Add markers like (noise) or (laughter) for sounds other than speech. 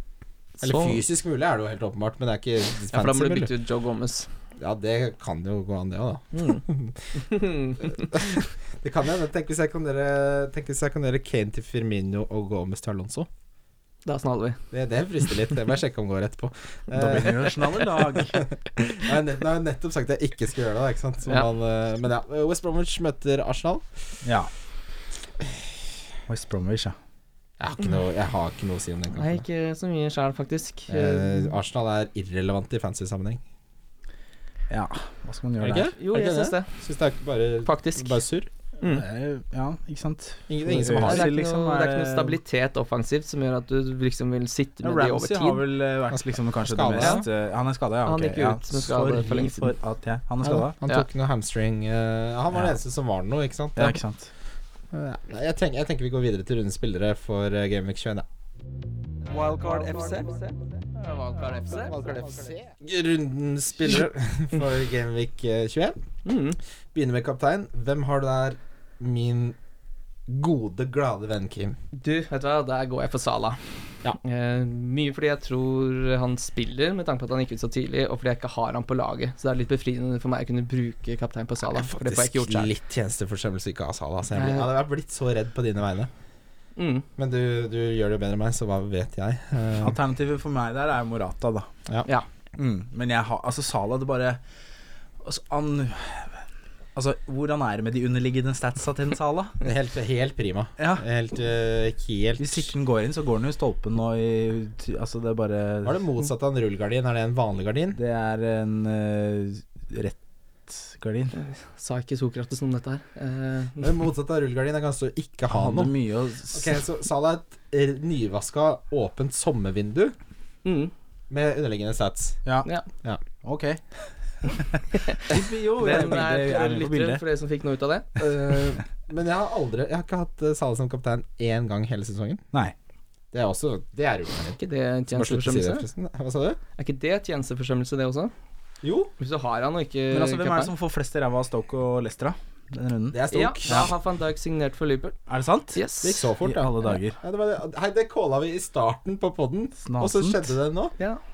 Eller så, fysisk mulig er det jo helt åpenbart, men det er ikke Ja, for da må fancy du mulig. bytte ut Joe Gomez. Ja, det kan jo gå an, det òg, da. Mm. Det kan jeg, men tenk hvis jeg kan gjøre tenk hvis jeg kan gjøre Kane til Firmino og Gomez til Alonso. (laughs) Da snaller vi. Det, det frister litt. Det må jeg sjekke om går (laughs) etterpå. Da blir det jo sånn et snallerlag. Jeg har nett- jeg har nettopp sagt at jeg ikke skal gjøre det. da, Ikke sant? Så Ja. man, eh, men ja, West Bromwich møter Arsenal. (laughs) Ja. West Bromwich, ja. Jeg har ikke noe, jeg har ikke noe å si om den Nei, kampen. ikke så mye sjæl, faktisk. Eh, Arsenal er irrelevant i fancy sammenheng. ja. Hva skal Er man det gjøre der? ikke? jo, jeg syns det, Syns det er ikke bare, faktisk. bare surr. Mm. Eh, Ja, ikke sant. Ingen, ingen som Det er, har det. Ramsey, ikke liksom, noe, det er ikke er- noe stabilitet offensivt som gjør at du liksom vil sitte Ja, med de over Ramsey har tid. vel eh, vært liksom kanskje Skada. det mest eh, Han er skada, ja. Han ok, gikk ja. ut med skade for lenge Sorry for at jeg Han er skada. Han Ja. tok noe hamstring eh, Han var den eneste som var noe, ikke sant? Ja, ikke sant. Ja, jeg, tenker, jeg tenker vi går videre til rundens spillere for eh, Game Week 21. Ja. Wildcard FC. Wildcard FC. Rundens (laughs) spillere for Game Week eh, 21. Mm. Begynner med kaptein. Hvem har du der? Min gode, glade venn Kim. Du, vet du hva, der går jeg for Sala. Ja. Eh, mye fordi jeg tror han spiller, med tanke på at han gikk ut så tidlig, og fordi jeg ikke har han på laget. Så det er litt befriende for meg å kunne bruke kaptein på Sala. For det får jeg ikke gjort selv. litt tjenesteforsømmelse ikke av Salah. Så jeg, blir, Nei. jeg hadde vært blitt så redd på dine vegne. Mm. Men du, du gjør det jo bedre enn meg, så hva vet jeg? Eh, Alternativet for meg der er Morata, da. Ja. Ja. Mm, men jeg har Altså, Salah, det bare altså, han, altså, hvordan er det med de underliggende statsa til en Salah? helt, helt prima. Ja. Helt, eh, helt Hvis ikke den går inn, så går den jo i stolpen nå i ty- Altså, det er bare Var det motsatt av en rullegardin? Er det en vanlig gardin? Det er en eh, rett gardin. Sa ikke Sokrates noe om dette her? Eh, Det motsatte av rullegardin er kanskje å ikke ha Han noe. hadde mye å s- Ok, så Salah er et nyvaska, åpent sommervindu mm. med underliggende sats. Ja. Ja. (laughs) Ok. jo, jeg er Den med på er bildet, jeg er med på lyttere bildet. for dere som fikk noe ut av det. Eh, men jeg har aldri Jeg har ikke hatt eh, Salah som kaptein én gang hele sesongen. Nei. Det er også Det er rullegardin. Er ikke det Bare slutt å si det, tjenesteforsømmelse? forresten. Hva sa du? Er ikke det tjenesteforsømmelse, det også? Jo, Hvis du har han og ikke Men altså, hvem er det kaptein? som får flest i ræva av Stoke og Leicester, da? Denne runden? det er Ja, Stoke. da har van Dijk signert for Liverpool. Er det sant? Yes. Det gikk så fort, I alle dager. Ja, det var det. Hei, det calla vi i starten på poden, og så Snasent. skjedde det nå. Ja.